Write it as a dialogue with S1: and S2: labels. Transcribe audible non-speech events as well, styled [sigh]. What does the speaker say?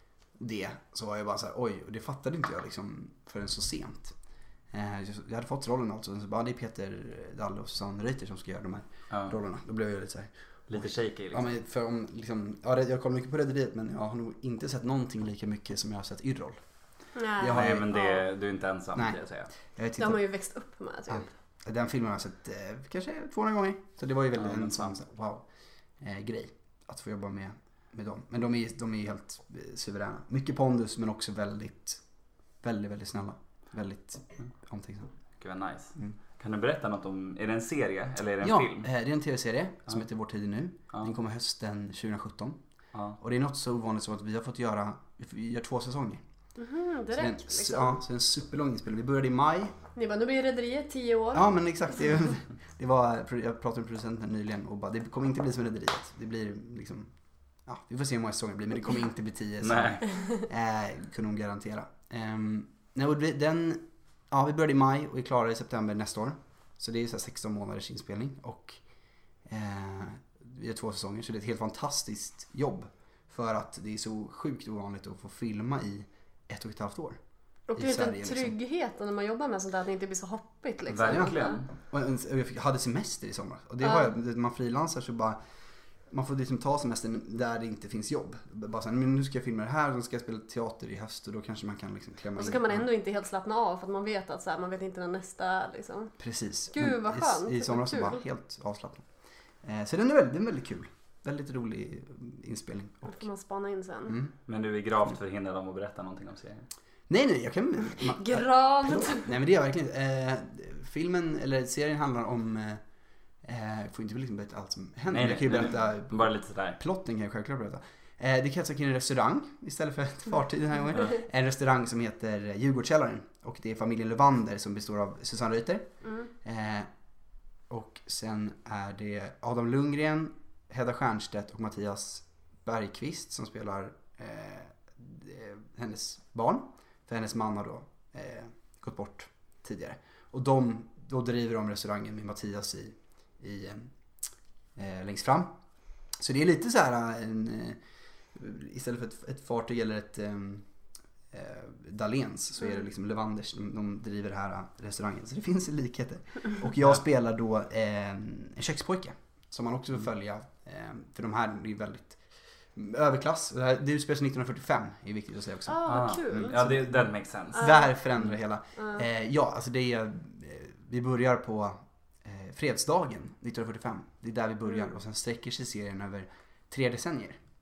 S1: det. Så var jag bara så här, oj, och det fattade inte jag liksom förrän så sent. Eh, Jag hade fått rollen alltså, och så bara, det är Peter Dalle och Susanne Reuter som ska göra de här
S2: Ja.
S1: rollerna. Då blev jag lite så här,
S2: Lite shaky
S1: Ja
S2: liksom.
S1: men för om liksom, ja, det- jag kollar mycket på Rederiet men jag har nog inte sett någonting lika mycket som jag har sett Yrrol.
S3: Nej.
S1: Jag har-
S2: Nej men det, du är inte ensam
S1: Nej.
S2: kan jag säga.
S1: Jag har
S3: Det har
S1: tittat,
S3: man ju växt upp med typ.
S1: den filmen har jag sett eh, kanske 200 gånger. Så det var ju väldigt
S2: Ja,
S1: en
S2: men
S1: sån wow eh, grej. Att få jobba med med dem. Men de är, de är helt eh, suveräna. Mycket pondus men också väldigt, väldigt, väldigt snälla. Väldigt omtänksamma.
S2: Gud vad nice.
S1: Mm.
S2: Kan du berätta något om, är det en serie eller är det en
S1: Ja, eh,
S2: film?
S1: det är en tv-serie som
S2: Ja.
S1: heter Vår tid nu.
S2: Ja.
S1: Den kommer hösten 2017.
S2: Ja.
S1: Och det är något så ovanligt som att vi har fått göra, vi gör två säsonger.
S3: Mhm,
S1: Så det är en,
S3: direkt liksom.
S1: Ja, så det är en superlång inspelning. Vi började i maj
S3: Ni bara, nu blir Rederiet tio år.
S1: Ja men exakt. Det, det var, jag pratade med producenten nyligen och bara, det kommer inte bli som Rederiet. Det blir liksom, ja vi får se hur många säsonger det blir men det kommer inte bli tio. så-
S2: Nej.
S1: Eh, kunde hon garantera. Ehm, nej, och det- den, ja vi började i maj och är klara i september nästa år. Så det är så här 16 månaders inspelning och eh, vi har två säsonger så det är ett helt fantastiskt jobb. För att det är så sjukt ovanligt att få filma i ett och ett halvt år.
S3: och
S1: i
S3: det är
S1: Sverige,
S3: en
S1: liksom.
S3: trygghet när man jobbar med sånt där, att det inte blir så hoppigt liksom.
S2: Verkligen.
S1: Och en- och jag fick, hade semester i somras. Och det
S3: Ja.
S1: har jag, när man frilansar så bara man får liksom ta semestern där det inte finns jobb. Bara så här, men nu ska jag filma det här, sen ska jag spela teater i höst och då kanske man kan liksom klämma
S3: Och så
S1: in-
S3: kan man ändå inte helt slappna av för att man vet att så här, man vet inte när nästa är liksom.
S1: Precis.
S3: Gud,
S1: Men
S3: vad
S1: i-
S3: skönt.
S1: I somras så
S3: Vad
S1: bara
S3: kul.
S1: helt avslappnad. Eh, så den är väldigt, den är väldigt kul. Väldigt rolig eh, inspelning.
S3: Då
S1: Och,
S3: får man spana in sen.
S1: mm.
S2: Men du är gravt förhindrad om att berätta någonting om serien.
S1: Nej, nej, jag kan...
S3: [laughs]
S1: Man,
S3: Gravt!
S1: Förlåt. [laughs] Nej men det är jag verkligen inte. eh, Filmen, eller serien handlar om... Eh, jag får inte liksom berätta allt som händer.
S2: Nej,
S1: jag kan ju
S2: nej, nej,
S1: berätta
S2: Bara lite sådär.
S3: [laughs]
S1: Plotten kan jag självklart berätta. Eh, det kretsar kring en restaurang istället för [laughs] ett fartyg den här
S2: Mm.
S1: gången. En restaurang som heter Djurgårdskällaren. Och det är familjen Levander som består av Susanne Reuter.
S3: Mm.
S1: Eh, och sen är det Adam Lundgren, Hedda Stiernstedt och Mattias Bergqvist som spelar eh, eh, hennes barn. För hennes man har då eh, gått bort tidigare. Och de, då driver de restaurangen med Mattias i, i, eh, längst fram. Så det är lite så här eh, en, eh, istället för ett, ett fartyg eller ett eh, eh, Dahléns så är det liksom Levanders, de, de driver den här eh, restaurangen. Så det finns likheter. Och jag spelar då eh, en kökspojke som man också får
S2: Mm.
S1: följa. Eh, för de här är ju väldigt överklass. Det här- det utspelar sig 1945 är viktigt att säga också.
S3: Ah, vad kul!
S2: mm. Ja, det, that makes sense.
S3: Ah.
S1: Där förändrar
S2: Mm.
S1: hela.
S3: Ah.
S1: Eh, ja, alltså det är, eh, vi börjar på eh, fredsdagen 1945. Det är där vi börjar
S3: Mm.
S1: och sen sträcker sig serien över tre decennier.